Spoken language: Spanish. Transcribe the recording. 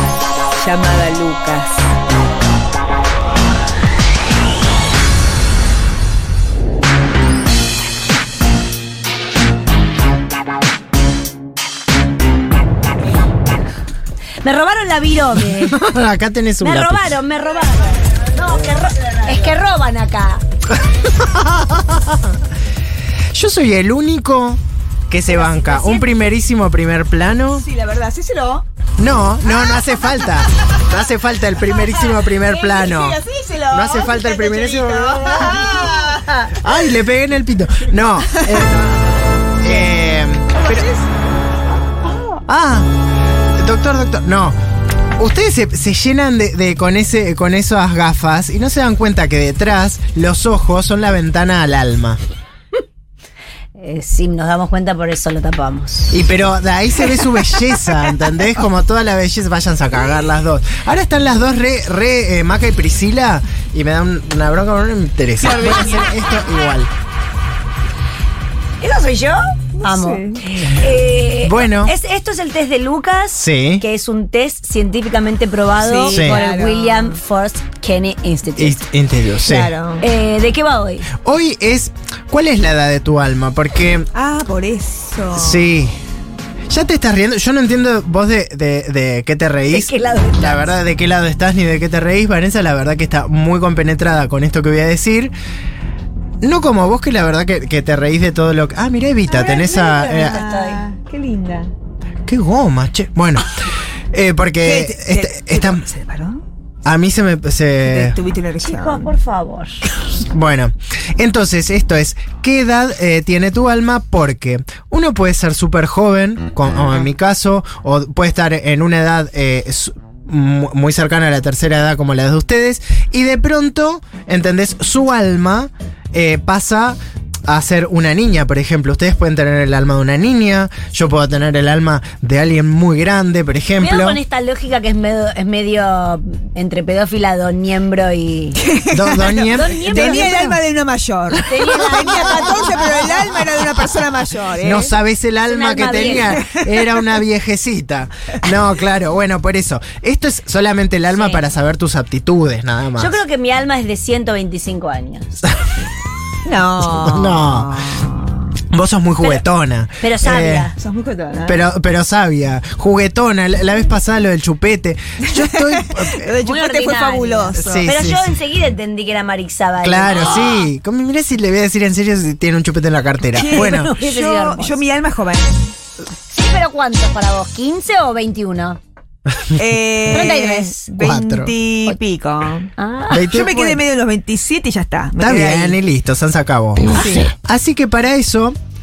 llamada Lucas. Me robaron la virome. Acá tenés un Me lápiz. robaron, me robaron. No, que ro- es que roban acá. Yo soy el único que se banca. Un primerísimo primer plano. Sí, la verdad, sí se lo. No, no, no hace falta. No hace falta el primerísimo primer plano. No hace falta el primerísimo. Ay, le pegué en el pito. No. eh, eh, pero- ah, doctor, doctor. No. Ustedes se, se llenan de, de- con ese con esas gafas y no se dan cuenta que detrás los ojos son la ventana al alma. Eh, sí, nos damos cuenta, por eso lo tapamos. Y pero de ahí se ve su belleza, ¿entendés? Como toda la belleza, vayan a cagar las dos. Ahora están las dos re, re eh, Maca y Priscila y me dan una bronca, no me interesa. Voy a hacer esto igual. ¿Eso soy yo? Amo. Eh, Bueno. es- esto es el test de Lucas, Sí. que es un test científicamente probado Sí, por claro. el William Forst Kennedy Institute. Y- Entiendo, sí. Claro. Eh, ¿De qué va hoy? Hoy es. ¿Cuál es la edad de tu alma? Porque. Ah, por Oh. eso. Sí. Ya te estás riendo. Yo no entiendo vos de, de- de qué te reís. ¿De qué lado estás? La verdad, de qué lado estás ni de qué te reís. Vanessa, la verdad que está muy compenetrada con esto que voy a decir. No como vos, que la verdad que, que te reís de todo lo que. Ah, mira, Evita, tenés a. eh, Ah, qué linda. qué goma, che. Bueno. eh, porque ¿Qué? esta- ¿Te- te- esta- Eh, ¿Se paró? a mí se me. Te- se- Tuviste una Chicos, erección. por favor. Bueno, entonces esto es, ¿qué edad eh, tiene tu alma? Porque uno puede ser súper joven, como en mi caso, o puede estar en una edad eh, su- mu- muy cercana a la tercera edad como la de ustedes, y de pronto, ¿entendés? Su alma eh, pasa a ser una niña, por ejemplo. Ustedes pueden tener el alma de una niña, yo puedo tener el alma de alguien muy grande, por Cuidado ejemplo. con esta lógica que es medio, es medio entre pedófila, don miembro y. Do- Don Niem- Don Niem- Don Tenía el Niem- alma de una mayor. Tenía el alma- Tenía 14, pero el alma era de una persona mayor. ¿eh? No sabes el alma, alma que tenía. Era una viejecita. No, claro, bueno, por eso. Esto es solamente el alma Sí. para saber tus aptitudes, nada más. Yo creo que mi alma es de 125 años. No. No. Vos sos muy juguetona. Eh, pero sabia. Sos muy ¿eh? cotona. pero, pero sabia, juguetona. La, la vez pasada lo del chupete. Yo estoy. eh, Lo de Chupete Muy fue ordinaria. fabuloso. Sí, Pero sí, yo sí. enseguida entendí que era Marizabal. Claro, sí. Como, Mirá si le voy a decir en serio si tiene un chupete en la cartera. Che, Bueno, Hubiese sido yo, hermoso. yo mi alma es joven. Sí, pero ¿cuántos para vos? ¿15 o 21? Eh, 33. Cuatro. 20 y pico. Ah. Yo me quedé bueno. medio en los 27 y ya está. Me Está quedé ahí. bien, y listo, se han sacado. Ah, Así que para eso,